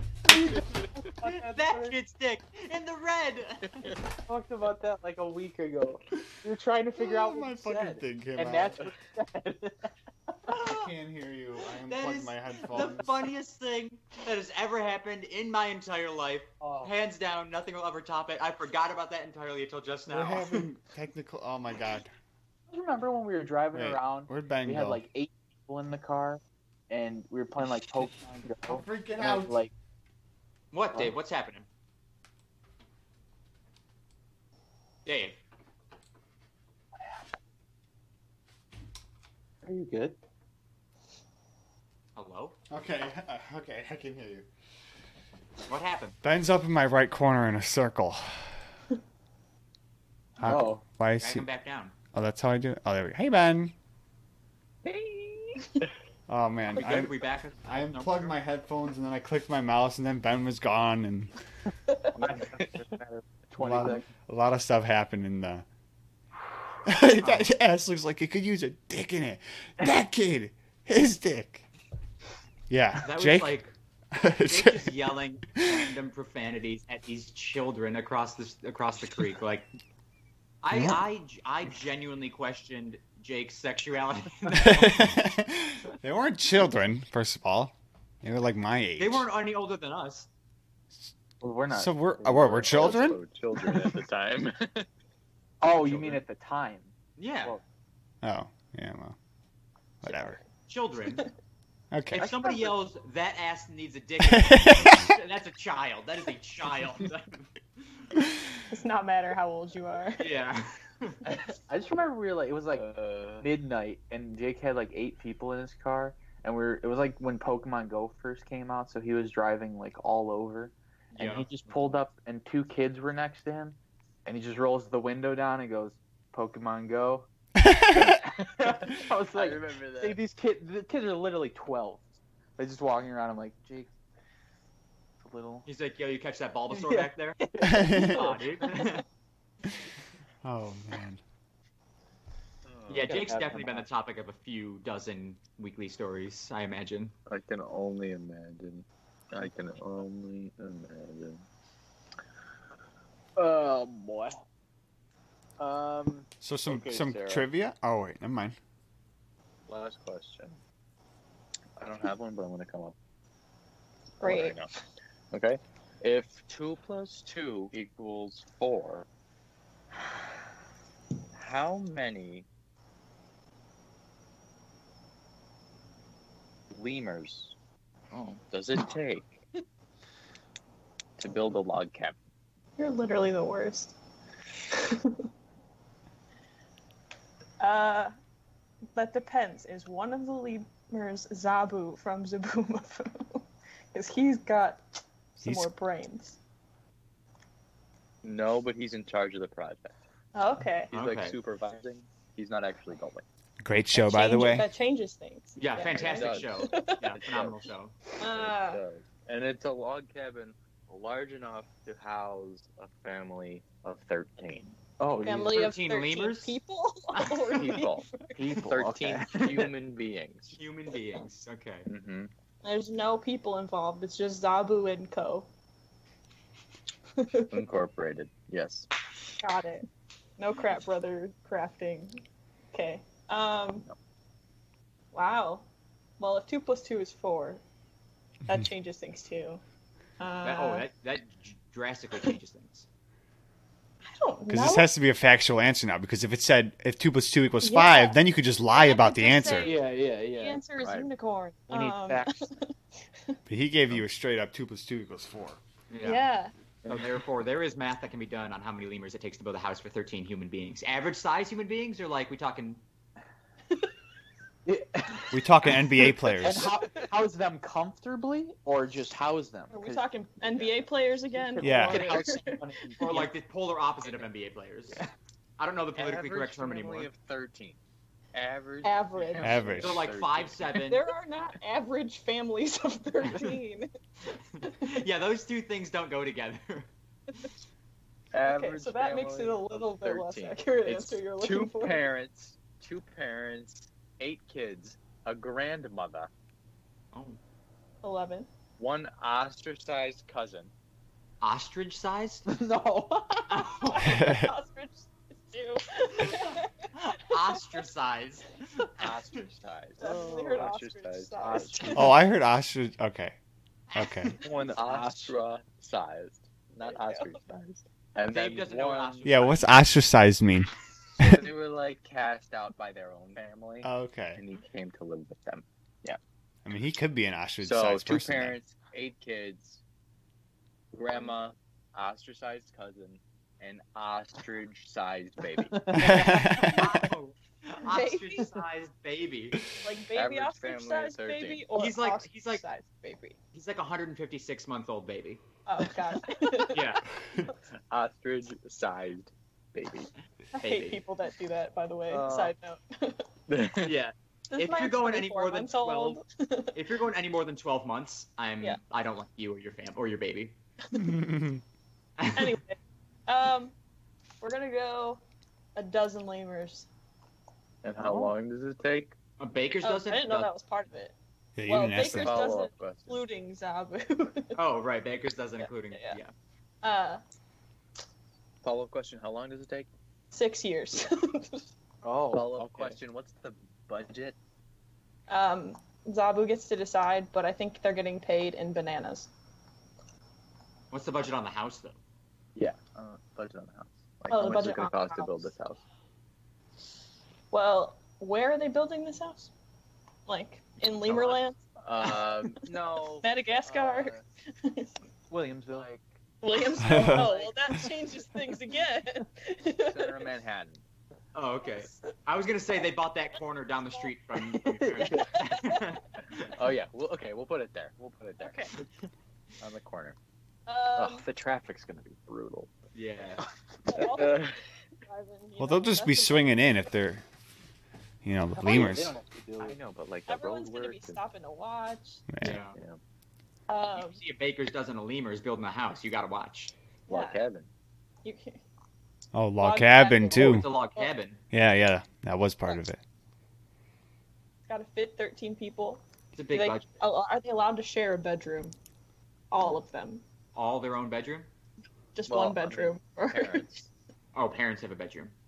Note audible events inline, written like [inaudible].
that kid's dick in the red. [laughs] talked about that like a week ago. We were trying to figure out Oh, [laughs] what my you fucking said, thing came and out. that's what you said. I can't hear you. I That unplugged is my headphones. the funniest thing that has ever happened in my entire life. Oh. Hands down, nothing will ever top it. I forgot about that entirely until just We're now. [laughs] having technical. Oh my god, Do you remember when we were driving Wait, around? we're bang We had like eight people in the car, and we were playing like Pokemon [laughs] Go. freaking Oh, And I was like, What, Dave? What's happening? Dave, "Are you good?" hello? Okay, uh, okay, I can hear you. What happened? Ben's up in my right corner in a circle. Huh? [laughs] Oh, Why is Gotta he? come back down. Oh, that's how I do. it? Oh, there we go. Hey, Ben. [laughs] Oh man, [laughs] We good? I, we back? with- I No, unplugged sure. my headphones and then I clicked my mouse and then Ben was gone and twenty Wow. seconds. a lot of stuff happened in the. [laughs] that ass looks like it could use a dick in it. That kid, his dick. Yeah, That was Jake. [laughs] like Jake just yelling random profanities at these children across the across the creek. Like, I Yeah. I, I genuinely questioned [laughs] Jake's sexuality. they weren't children, first of all. They were like my age. they weren't any older than us. Well, we're not. So we're uh, what, we're children? Also children at the time. oh, you mean at the time? Yeah, Well, Oh, yeah, well, whatever. children. [laughs] Okay. If somebody yells, "That ass needs a [laughs] dick," that's a child. That is a child. [laughs] it's not matter how old you are. yeah. I just remember we were like, it was like Uh, midnight, and Jake had like eight people in his car, and we are it was like when Pokemon Go first came out, so he was driving like all over, and Yeah. he just pulled up, and two kids [laughs] were next to him, and he just rolls the window down and goes, "Pokemon Go." [laughs] I was like, I remember that. Like, these kids, the kids are literally 12. They're just walking around. I'm like, Jake, it's a little. He's like, yo, you catch that Bulbasaur Yeah. back there? Aw, oh dude. man. Oh, [laughs] yeah, Jake's have definitely him been the on. topic of a few dozen weekly stories, I imagine. I can only imagine. I can only imagine. Oh boy. Um. So some Okay, some Sarah. trivia. Oh wait, never mind. Last question. I don't have one, but I'm gonna come up. with one Great. right now. Okay. If two plus two equals four, how many lemurs Oh. does it take to build a log cabin? You're literally the worst. [laughs] uh, that depends. Is one of the lemurs Zabu from [laughs] Zaboomafoo? Because he's got some He's- more brains. No, but he's in charge of the project. Oh, Okay. He's Okay. like supervising. He's not actually going. Great show, by the way. that changes things. Yeah, fantastic does. show. Yeah, phenomenal show. Uh, It does. and it's a log cabin large enough to house a family of 13 Oh, you- family of 13 13 lemurs? people. [laughs] Or people. [laughs] people. 13 okay. [laughs] human beings. Human beings. Okay. hmm [laughs] There's no people involved. It's just Zabu and Co. Incorporated. Yes. Got it. No crap, brother. Crafting. Okay. Um. Wow. Well, if two plus two is four, [laughs] that changes things too. Uh, That, oh, that, that j- drastically changes things. I don't Because know. this has to be a factual answer now. Because if it said if two plus two equals Yeah. five, then you could just lie I about the could just answer. say- Yeah, yeah, the yeah. answer is Right. unicorn. We need Um, [laughs] facts. But he gave you a straight up two plus two equals four. Yeah. So therefore, there is math that can be done on how many lemurs it takes to build a house for 13 human beings. Average size human beings, or like we talking? We talking NBA And players. how, house them comfortably or just house them? Are we 'Cause talking NBA players [laughs] again? Yeah. you can [laughs] house someone in- Or like the polar opposite of NBA players. I don't know the politically Average correct term family anymore. of 13. Average. Average. Average. So like five [laughs] seven. There are not average families of 13. yeah, those two things don't go together. okay, so that makes it a little bit less accurate It's answer you're looking two for. parents, two parents, eight kids, a grandmother, Oh. [laughs] 11. one ostracized cousin, Ostrich sized? [laughs] [laughs] no. [laughs] Ostrich too. [laughs] Ostracized. ostracized. Definitely heard ostrich-sized. Ostrich. [laughs] Oh, I heard ostrich. Okay, okay. One Ostr- ostracized, not There you go. ostracized. And Dave then doesn't one, know what ostracized- Yeah, what's ostracized mean? so they were like cast out by their own family, Oh, Okay. and he came to live with them. I mean, he could be an ostrich So sized two person. parents, eight kids, grandma, ostracized cousin, and ostrich-sized baby. [laughs] Wow. Ostrich sized baby. [laughs] Like baby Average ostrich family of sized 13. baby or He's like- he's like- ostrich-sized baby. He's like a 156 month old baby. Oh god. [laughs] Yeah. Ostrich-sized baby. I Baby. hate people that do that by the way. Uh, Side note. Yeah. This if man's you're going any 24 more than months old. If you're going any more than 12 months, I'm Yeah. I don't like you or your fam or your baby. [laughs] anyway. Um we're gonna go a dozen lemurs. and how long does it take? [laughs] a baker's Oh, I dozen? didn't know that was part of it. yeah, you Well, didn't ask Baker's that. dozen- Follow-up question. Including Zabu. [laughs] Oh, right, baker's dozen, including yeah. yeah, yeah. uh Follow-up question. How long does it take? six years. [laughs] Oh, Follow-up okay. question. What's the budget? um Zabu gets to decide, but I think they're getting paid in bananas. What's the budget on the house though? Yeah. Uh, budget on the house. Like, Oh, how the much is it budget going to on the cost to build house. this house? Well, where are they building this house? Like in Lemurland, Um, [laughs] uh, no. Madagascar, [laughs] Williamsville. like [laughs] Williamsville. oh, well, that changes things again. center of Manhattan. Oh, okay. I was gonna say they bought that corner down the street from. [laughs] from your parents. Oh yeah. Well, okay. We'll put it there. We'll put it there okay. on the corner. Um, [laughs] Ugh, the traffic's going to be brutal. [laughs] yeah. well, I'll Uh, [laughs] drive in, you Well, know, they'll just be that's swinging in if they're. You know, the Why They Lemurs. don't lemurs. have to deal I [laughs] with- know. But like the Everyone's road gonna be work. and- stopping to watch. Man. Yeah. Yeah. Um, You see a baker's dozen of lemurs building a house. You gotta watch. Log Yeah. cabin. [laughs] you can- Oh, log Log cabin cabin. too. It's a log cabin. Yeah, yeah, that was part of it. it's gotta fit 13 people. It's a Do big they, budget. al- are they allowed to share a bedroom? All of them, All their own bedroom. just Well, one bedroom, [laughs] or parents. Oh, parents have a bedroom.